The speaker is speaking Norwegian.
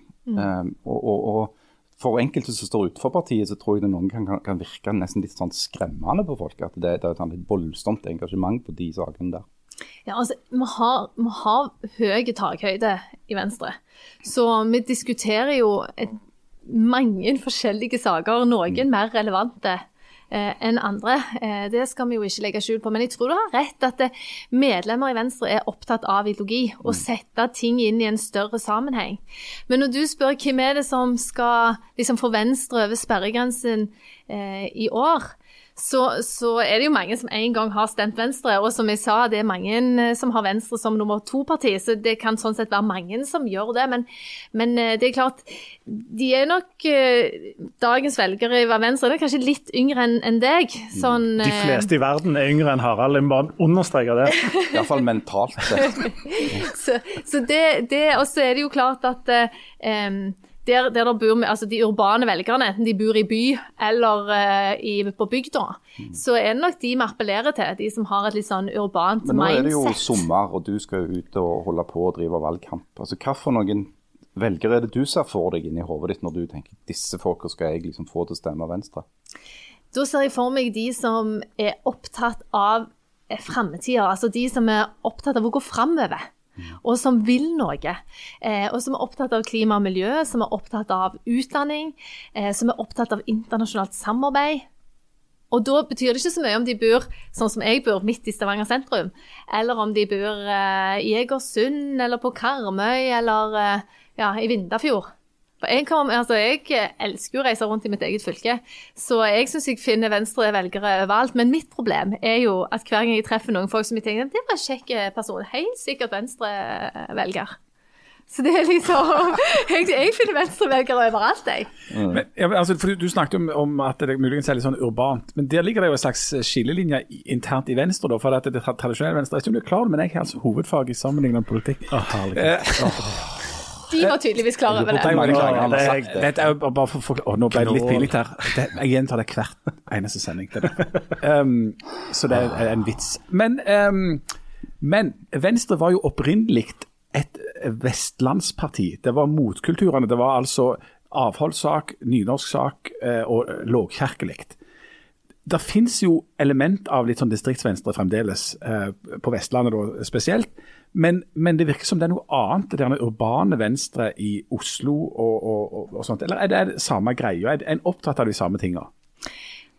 Um, og, og, og for enkelte som står utenfor partiet, så tror jeg det noen kan, kan, kan virke nesten litt sånn skremmende på folk. At det, det er et sånn voldsomt engasjement på de sakene der. Ja, altså, vi har, vi har høy takhøyde i Venstre. Så vi diskuterer jo et, mange forskjellige saker, noen mer relevante eh, enn andre. Eh, det skal vi jo ikke legge skjul på. Men jeg tror du har rett at eh, medlemmer i Venstre er opptatt av ideologi og sette ting inn i en større sammenheng. Men når du spør hvem er det som skal liksom, få Venstre over sperregrensen eh, i år, så, så er det jo mange som en gang har stemt Venstre. Og som jeg sa, det er mange eh, som har Venstre som nummer to-parti, så det kan sånn sett være mange som gjør det. Men, men eh, det er klart, de er nok eh, Dagens velgere i Venstre de er kanskje litt yngre enn en deg. Sånn, De fleste i verden er yngre enn Harald. Jeg må bare understreke det. Iallfall mentalt sett. Så, så det, det Og så er det jo klart at eh, em, der, der bor, altså de urbane velgerne, enten de bor i by eller uh, i, på bygda, så er det nok de vi appellerer til. De som har et litt sånn urbant mindset. Men nå er det jo sommer, og du skal jo ut og holde på og drive valgkamp. Altså, Hva for noen velgere er det du ser for deg inni hodet ditt når du tenker disse folka skal jeg liksom få til å stemme Venstre? Da ser jeg for meg de som er opptatt av eh, framtida. Altså de som er opptatt av å gå framover. Og som vil noe. Eh, og som er opptatt av klima og miljø, som er opptatt av utdanning, eh, som er opptatt av internasjonalt samarbeid. Og da betyr det ikke så mye om de bor sånn som jeg bor, midt i Stavanger sentrum, eller om de bor eh, i Egersund, eller på Karmøy, eller ja, i Vindafjord. For jeg, kom, altså jeg elsker jo å reise rundt i mitt eget fylke, så jeg syns jeg finner venstre velgere overalt. Men mitt problem er jo at hver gang jeg treffer noen folk som jeg tenker det var en kjekk person, helt sikkert venstre-velger. Så det er liksom Jeg, jeg finner venstrevelgere overalt, jeg. Men, ja, men altså, for du, du snakket om, om at det muligens er litt sånn urbant, men der ligger det jo en slags skillelinje internt i Venstre. da, for at det det tradisjonelle Venstre, jeg vet ikke om du er klar over det, men jeg har altså hovedfag i sammenlignende politikk. Å, herregud. Eh, De var tydeligvis klar over det. klar. Det er- det. Dette er jo bare- for, for, å, Nå ble det litt pinlig her. Det, jeg gjentar det hvert eneste sending. Det det. Um, så det er en vits. Men, um, men Venstre var jo opprinnelig et vestlandsparti. Det var motkulturene. Det var altså avholdssak, nynorsksak sak og lågkirkelig. Det finnes jo element av litt sånn distriktsvenstre fremdeles, eh, på Vestlandet da, spesielt. Men, men det virker som det er noe annet, det der urbane venstre i Oslo og, og, og, og sånt. Eller er det det samme greia? Er en opptatt av de samme tinga?